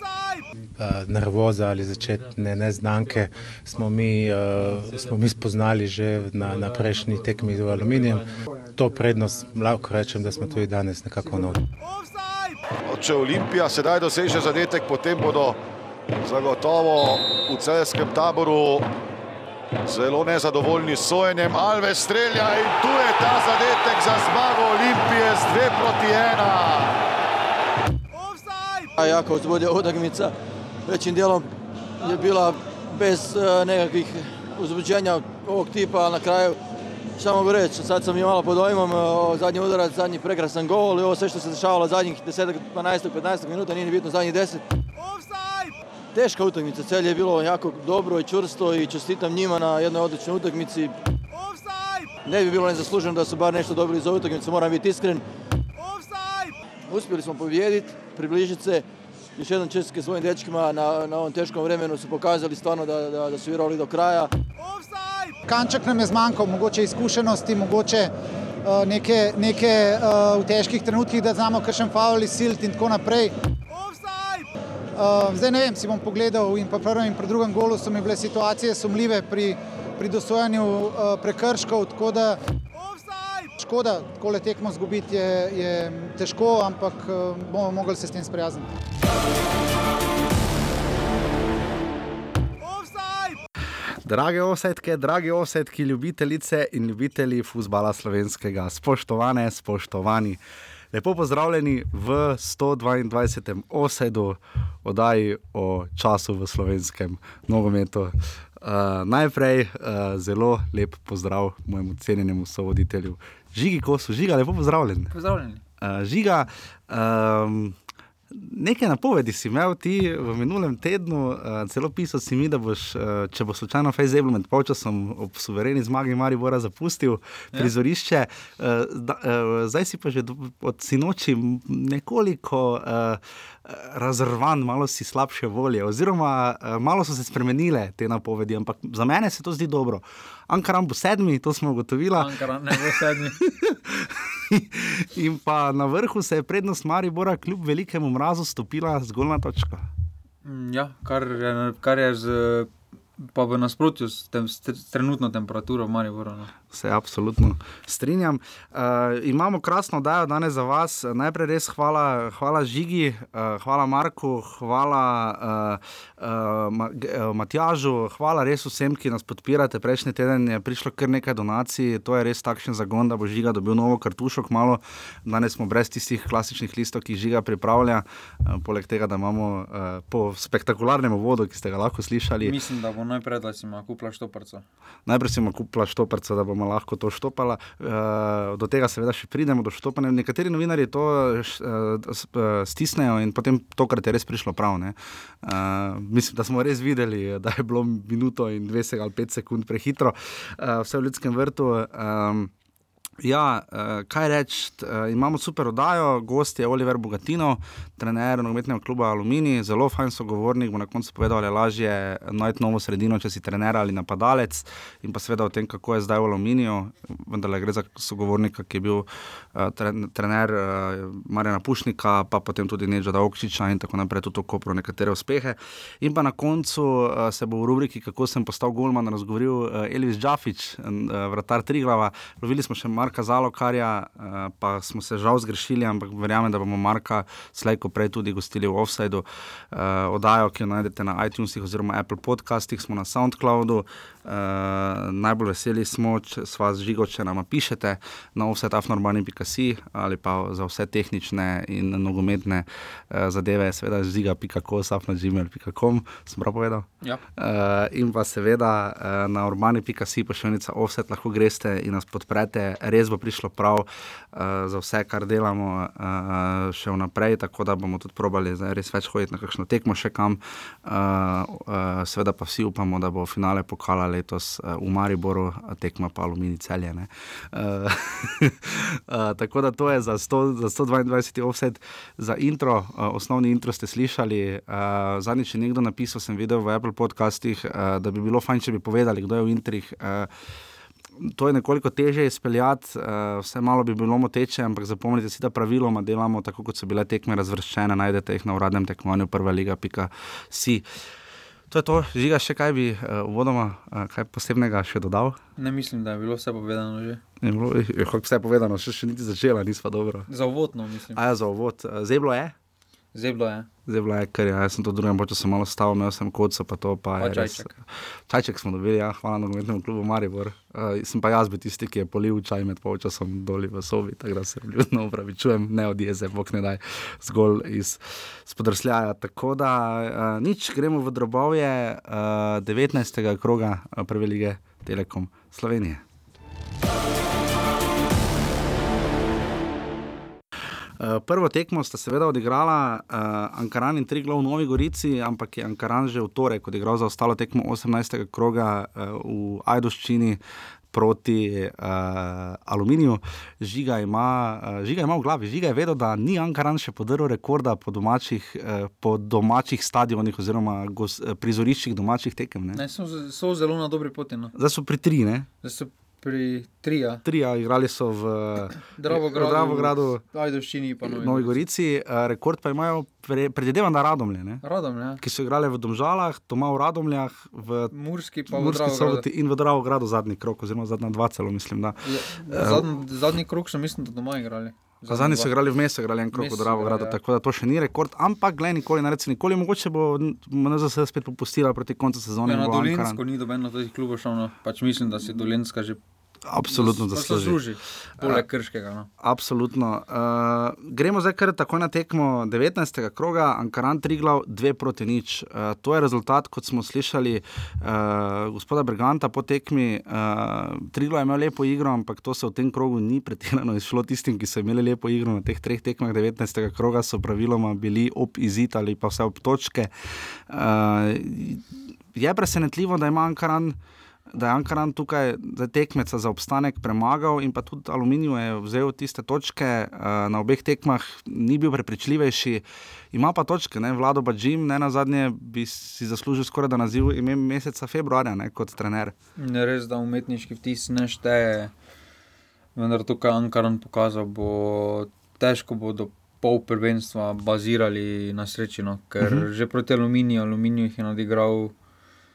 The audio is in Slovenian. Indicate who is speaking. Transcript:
Speaker 1: Uh, nervoza ali začetne neznanke smo mi, uh, smo mi spoznali že na, na prejšnji tekmi z aluminijem. To prednost lahko rečem, da smo tudi danes nekako nov.
Speaker 2: Če Olimpija sedaj doseže zadetek, potem bodo zagotovo v celskem taboru zelo nezadovoljni s sojenjem. Alves strelja in tu je ta zadetek za zmago Olimpije z 2 proti
Speaker 3: 1. Jako uzbudja utakmica, većim dijelom je bila bez uh, nekakvih uzbuđenja ovog tipa, ali na kraju samo mogu reći, sad sam i malo pod dojmom, uh, zadnji udarac, zadnji prekrasan gol i ovo sve što se dešavalo zadnjih 10, 12, 15 minuta, nije ni bitno zadnjih 10 teška utakmica, celje je bilo jako dobro i čvrsto i čestitam njima na jednoj odličnoj utakmici. Ne bi bilo nezasluženo da su bar nešto dobili za utakmicu, moram biti iskren. Uspjeli smo pobijediti, približiti se. Još jednom čestitke svojim dečkima na, na ovom teškom vremenu su pokazali stvarno da, da, da su vjerovali do kraja.
Speaker 4: Kanček nam je zmanjkal, mogoče izkušenosti, mogoče uh, neke, neke uh, v težkih trenutkih, da znamo kakšen faul izsiliti in tako naprej. Uh, zdaj ne vem, si bom pogledal in po prvem in po drugem golu so mi bile situacije sumljive pri, pri dosojanju uh, prekrškov, tako da škoda, takole tekmo zgubiti je, je težko, ampak uh, bomo mogli se s tem sprijazniti.
Speaker 5: Drage osetke, dragi osetki, ljubitelice in ljubitelji futbola slovenskega, spoštovane, spoštovani. Lepo pozdravljeni v 122. osedu oddaji o času v slovenskem nogometu. Uh, najprej uh, zelo lep pozdrav mojemu cenjenemu sovoditelju Žigi Kosu. Žiga, lepo pozdravljen.
Speaker 6: Pozdravljen.
Speaker 5: Uh, žiga, um, Nekaj napovedi si imel ti v minulem tednu, uh, celo pisal si mi, da boš, uh, če bo slučajno Facebook med polčasom ob suvereni zmagi Maribora zapustil ja. prizorišče. Uh, da, uh, zdaj si pa že do, od sinoči nekoliko uh, razrvan, malo si slabše volje, oziroma uh, malo so se spremenile te napovedi, ampak za mene se to zdi dobro. Ankaram bo sedmi, to smo ugotovili.
Speaker 7: Ankaram ne bo sedmi.
Speaker 5: In pa na vrhu se je prednost Maribora, kljub velikemu mrazu, stopila zgolj na točko.
Speaker 7: Ja, kar, kar je z, pa v nasprotju s, tem, s trenutno temperaturo v Mariboru. No
Speaker 5: se absolutno strinjam. Uh, imamo krasno dajo danes za vas. Najprej res hvala, hvala Žigi, uh, hvala Marku, hvala uh, uh, Matjažu, hvala res vsem, ki nas podpirate. Prejšnji teden je prišlo kar nekaj donacij, to je res takšen zagon, da bo Žiga dobil novo kartušo. Malo. Danes smo brez tistih klasičnih listov, ki Žiga pripravlja, uh, poleg tega, da imamo uh, po spektakularnem uvodu, ki ste ga lahko slišali.
Speaker 7: Mislim, da bo najprej, da si ima kupla štoparca.
Speaker 5: Najprej si ima kupla štoparca, da bomo lahko to štopala. Uh, do tega seveda še pridemo, do štopanja. Nekateri novinari to uh, stisnejo in potem tokrat je res prišlo prav. Uh, mislim, da smo res videli, da je bilo minuto in 20 ali 5 sekund prehitro, uh, vse v ljudskem vrtu. Um, Ja, uh, kaj reči, uh, imamo super oddajo, gost je Oliver Bogatino, trener nogometnega kluba Alumini, zelo fajn sogovornik, bo na koncu povedal, da je lažje najti novo sredino, če si trener ali napadalec in pa seveda o tem, kako je zdaj v Aluminiju, vendar gre za sogovornika, ki je bil uh, trener uh, Marjana Pušnika, pa potem tudi Neža Daokčiča in tako naprej, tudi kopro nekatere uspehe. In pa na koncu uh, se bo v rubriki, kako sem postal golman, razgovoril uh, Elvis Džafič, uh, vratar Triglava, lovili smo še Marka Zalokarja, uh, pa smo se žal zgrešili, ampak verjamem, da bomo Marka slejko prej tudi gostili v Offsideu. Uh, oddajo, ki jo najdete na iTunesih oziroma Apple podcastih, smo na SoundCloudu. Uh, najbolj veseli smo, če s vas žigo, če nam pišete na offsetafnormani.com ali pa za vse tehnične in nogometne uh, zadeve, seveda ziga.com, safnagmail.com, sem prav povedal.
Speaker 7: Ja.
Speaker 5: Uh, in pa seveda uh, na urbani.com, pošiljnica offset, lahko greste in nas podprete. Res bo prišlo prav uh, za vse, kar delamo uh, še vnaprej, tako da bomo tudi probali res več hoditi na kakšno tekmo še kam. Uh, uh, seveda pa vsi upamo, da bo finale pokala letos uh, v Mariboru, tekma pa Alumini celje. Uh, uh, tako da to je za, 100, za 122 offset, za intro, uh, osnovni intro ste slišali. Uh, zadnjič je nekdo napisal, sem videl v Apple podcastih, uh, da bi bilo fajn, če bi povedali, kdo je v intrih. Uh, To je nekoliko teže izpeljati, vse malo bi bilo moteče, ampak zapomnite si, da praviloma delamo tako, kot so bile tekme razvrščene. Najdete jih na uradnem tekmovanju, prva liga, pika si. To je to, žiga še kaj bi uvodoma, uh, kaj posebnega še dodal?
Speaker 7: Ne mislim, da je bilo vse povedano že.
Speaker 5: Je bilo je, vse povedano, še, še niti začela, nisva dobro.
Speaker 7: Za uvodno, mislim.
Speaker 5: A ja, za uvod. Zeblo je?
Speaker 7: Zeblo je.
Speaker 5: Zeblo je, ker ja, jaz sem to drugem času malo stal, imel sem kodco, pa to pa,
Speaker 7: pa
Speaker 5: je
Speaker 7: čajček.
Speaker 5: res. Čajček smo dobili, ja, hvala nogometnemu klubu Maribor. Uh, sem pa jaz bil tisti, ki je polil čaj med polčasom doli v sobi, tako da se ljudno upravičujem, ne od jeze, bog ne daj, zgolj iz spodrsljaja. Tako da uh, nič, gremo v drobovje uh, 19. kroga uh, prve lige Telekom Slovenije. Prvo tekmo sta seveda odigrala uh, Ankaran in Triglav v Novi Gorici, ampak je Ankaran že v torek odigral za ostalo tekmo 18. kroga uh, v Ajdoščini proti uh, Aluminiju. Žiga ima, uh, žiga ima v glavi, žiga je vedel, da ni Ankaran še podaril rekorda po domačih, uh, po domačih stadionih oziroma gos, prizoriščih domačih tekem.
Speaker 7: Ne? Ne, so, so zelo na dobri poti. No.
Speaker 5: Zdaj so pri tri, ne?
Speaker 7: Zdaj so pri Trija.
Speaker 5: Trija, igrali so v
Speaker 7: Dravogradu,
Speaker 5: Dravogradu
Speaker 7: Ajdoščini in
Speaker 5: Novi, Novi Gorici. Uh, rekord pa imajo, pre, predvidevam, na Radomlje. Ne?
Speaker 7: Radomlje.
Speaker 5: Ki so igrali v Domžalah, doma v Radomljah, v
Speaker 7: Murski pa
Speaker 5: Murski
Speaker 7: v
Speaker 5: soboti in v Dravogradu zadnji krok, oziroma zadnja dva celo, mislim. Da.
Speaker 7: Zadnji, zadnji krok so, mislim, da doma igrali.
Speaker 5: Zadnji so igrali v mestu, igrali en krok v Dravogradu, ja. tako da to še ni rekord, ampak glej, nikoli ne reci, nikoli mogoče bo MNZ spet popustila proti koncu sezone.
Speaker 7: Ja, na Dolensko ni dobeno teh klubov šel, no. pač mislim, da si Dolenska že
Speaker 5: Absolutno zasluži.
Speaker 7: zasluži. Poleg krškega. No.
Speaker 5: Absolutno. Uh, gremo zdaj kar tako na tekmo 19. kroga, Ankaran Triglav 2 proti nič. Uh, to je rezultat, kot smo slišali uh, gospoda Briganta po tekmi. Uh, Triglav je imel lepo igro, ampak to se v tem krogu ni pretirano izšlo tistim, ki so imeli lepo igro na teh treh tekmah 19. kroga, so praviloma bili ob izid ali pa vse ob točke. Uh, je presenetljivo, da ima Ankaran da je Ankaran tukaj tekmeca za obstanek premagal in pa tudi Aluminij je vzel tiste točke uh, na obeh tekmah, ni bil prepričljivejši. Ima pa točke, ne? Vlado pa Jim, ne na zadnje, bi si zaslužil skoraj da naziv ime meseca februarja ne? kot trener.
Speaker 7: Je res, da umetniški vtis ne šteje, vendar tukaj Ankaran pokazal, bo težko bodo pol prvenstva bazirali na srečino, ker uh
Speaker 5: Mhm.
Speaker 7: -huh. že proti Aluminiju, Aluminiju jih je nadigral.